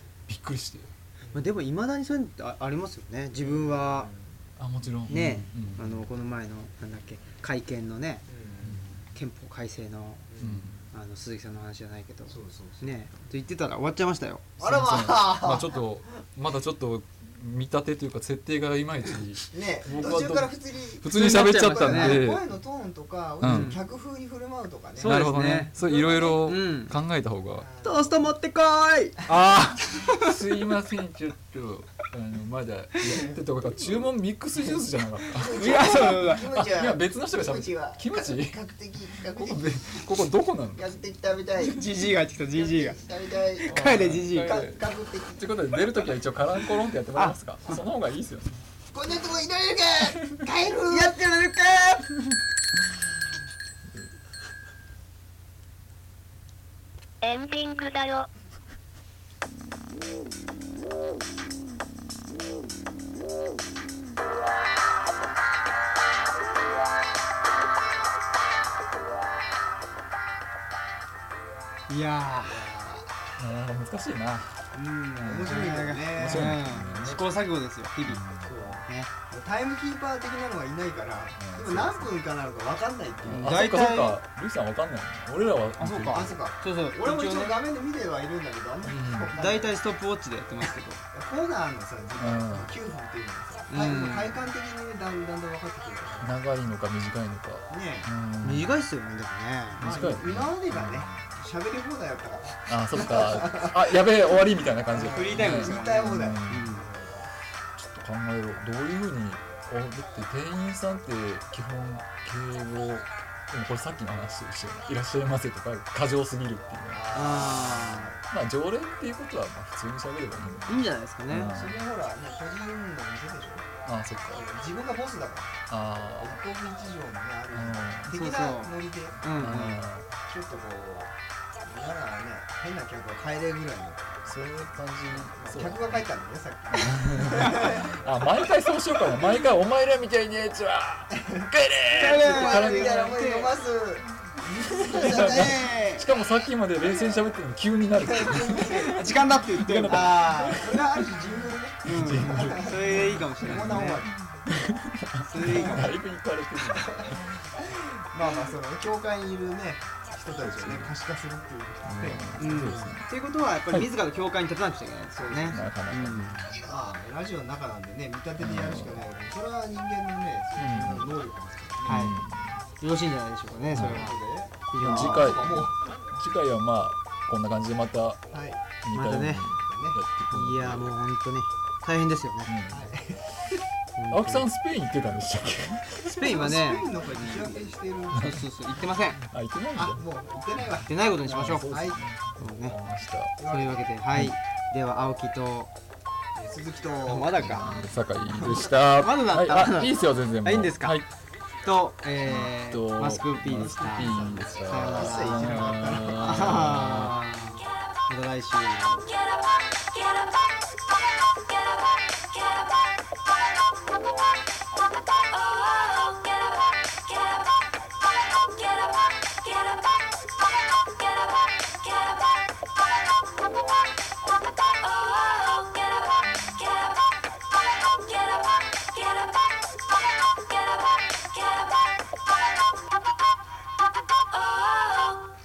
びっくりしてまあ、でもいまだにそういうのってあありますよね自分はあもちろんね、うんあのこの前のなんだっけ会見のねう憲法改正のんうんうんあの鈴木さんの話じゃないけどそうそうそうねと言ってたら終わっちゃいましたよあらますいせんあまあちょっとまだちょっと見立てというか設定がいまいちね僕は途中から普通に普通に喋っちゃったん普通で、に声のトーンとかうん客風に振る舞うとかねそうなるほどねそれいろいろうん考えた方が、トースト持ってこいああすいませんちょっとあのまだやってたから注文ミックスジュースじゃなかっいやそうだたあいや別の人がしゃべってはキムチ比較的比較ここ的べここどこなのやって食べたいジジイがやってきたジジイが食べたい帰れじじい帰かれ比較的ということで出るときは一応カランコロンってやってもらえ ますかその方がいいですよねこんなとこいられるか帰るやってられるかエンディングだよ。いやあー難しいなーうん面白いよね面白いね試行錯誤ですよ日々ねタイムキーパー的なのがいないから今何分かなのか分かんないっていうあそっ大か体そっかルイさんわかんないね俺らはあそうあかそうかそうそう俺も一一応応ね画面で見てはいるんだけどあんまりうん大体ストップウォッチでやってますけどコーナーのさ時間う9ん分っていうのがさうん体もう体感的にねだんだんだん分かってくるか長いのか短いのからねう ん短いっすよねでもねまあ短い今までがね喋り放題だったからあそっかあやべえ終わりみたいな感じフリータイムです言よいたい放題うんうんちょっと考えろどういうふうにあだって店員さんって基本敬語でもこれさっきの話と一緒やないらっしゃいませとか過剰すぎるっていうのはあまあ常連っていうことはまあ普通に喋ればいいのあいいんじゃないですかねうんそれほらね個人の店でしょああそっか自分がボスだからあ一国一条のねあるあ的なノリでうんううんんちょっとこう嫌なね変な客は帰れぐらいのそういう感じそう客が帰ったんだよねさっきあ毎回そうしようかな毎回お前らみたいなやつは帰れ帰れってあ絡るみみなたいながら思い飲ますしかもさっきまで冷静に喋ってるのに急になるあ時間だって言ってああそれはある種自分ねうんそれいいかもしれないこでんすなね終わそれ以外だいぶ行かれてるまあまあその教会にいるね人たちをね可視化するっていうね、うんそうですねっていうことはやっぱり自ら教会に立たなくちゃいけないですよね、なかなかまあラジオの中なんでね見立てでやるしかないからそれは人間のねその能力ですからね、はいよろしいんじゃないでしょうかねそれは非常に次あ回そうかもう次回はまあこんな感じでまた似はいねたようにやっていいくやもう本当ね大変ですよねうん青木さんスペイン行ってたんでしたっけスペインはスペイねンの方に日焼けしてるそうそうそう行ってません行あ行ってないんだあもう行ってないわってないことにしましょうはいそうねあ明日というわけではいでは青木と鈴木とまだか酒井でした。まだだったはいあ、いいですよ、全然もう。あいいんですかはい。と、ええっとー、マスク P でしたマスク P でしさた。ようならあー あーまた来週 Get up, get up,